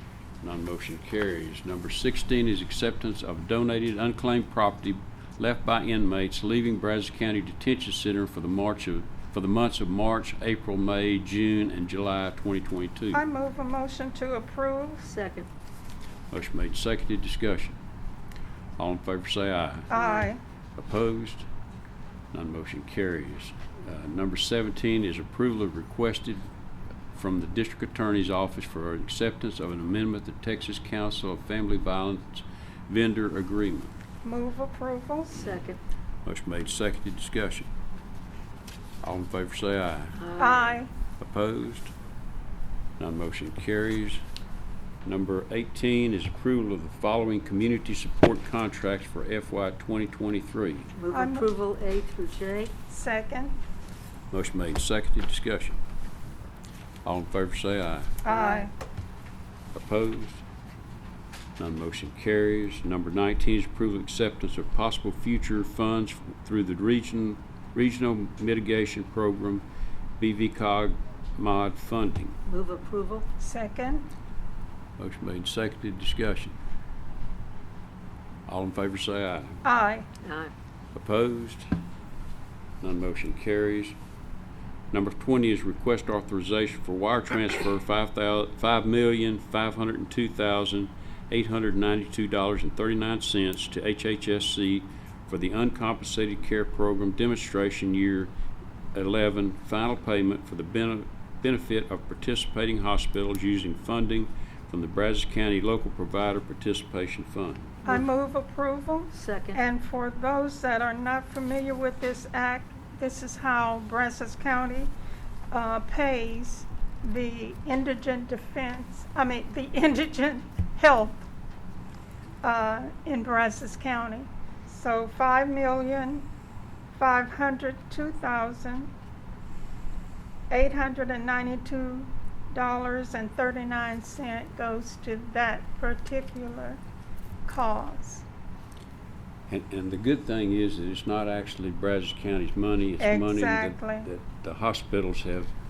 Non-motion carries. Number sixteen is acceptance of donated unclaimed property left by inmates leaving Brazos County Detention Center for the March of, for the months of March, April, May, June, and July twenty twenty-two. I move a motion to approve. Second. Motion made and seconded, discussion. All in favor say aye. Aye. Opposed? None motion carries. Uh, Number 17 is approval of requested from the District Attorney's Office for acceptance of an amendment to Texas Council of Family Violence Vendor Agreement. Move approval. Second. Motion made, seconded, discussion. All in favor say aye. Aye. Opposed? None motion carries. Number 18 is approval of the following community support contracts for FY 2023. Move I'm- approval A through J. Second. Motion made, and seconded, discussion. All in favor say aye. Aye. Opposed? None motion carries. Number 19 is approval of acceptance of possible future funds through the region, Regional Mitigation Program, BVCOG mod funding. Move approval? Second. Motion made, and seconded, discussion. All in favor say aye. Aye. Aye. Opposed? None motion carries. Number 20 is request authorization for wire transfer five thou- $5,502,892.39 to HHSC for the uncompensated care program demonstration year 11 final payment for the bene- benefit of participating hospitals using funding from the Brazos County Local Provider Participation Fund. I move approval. Second. And for those that are not familiar with this act, this is how Brazos County uh, pays the indigent defense, I mean, the indigent health uh, in Brazos County. So five million, five hundred two thousand, eight hundred and ninety-two dollars and thirty-nine cent goes to that particular cause. And, and the good thing is that it's not actually Brazos County's money, it's money that, Exactly. that the hospitals have,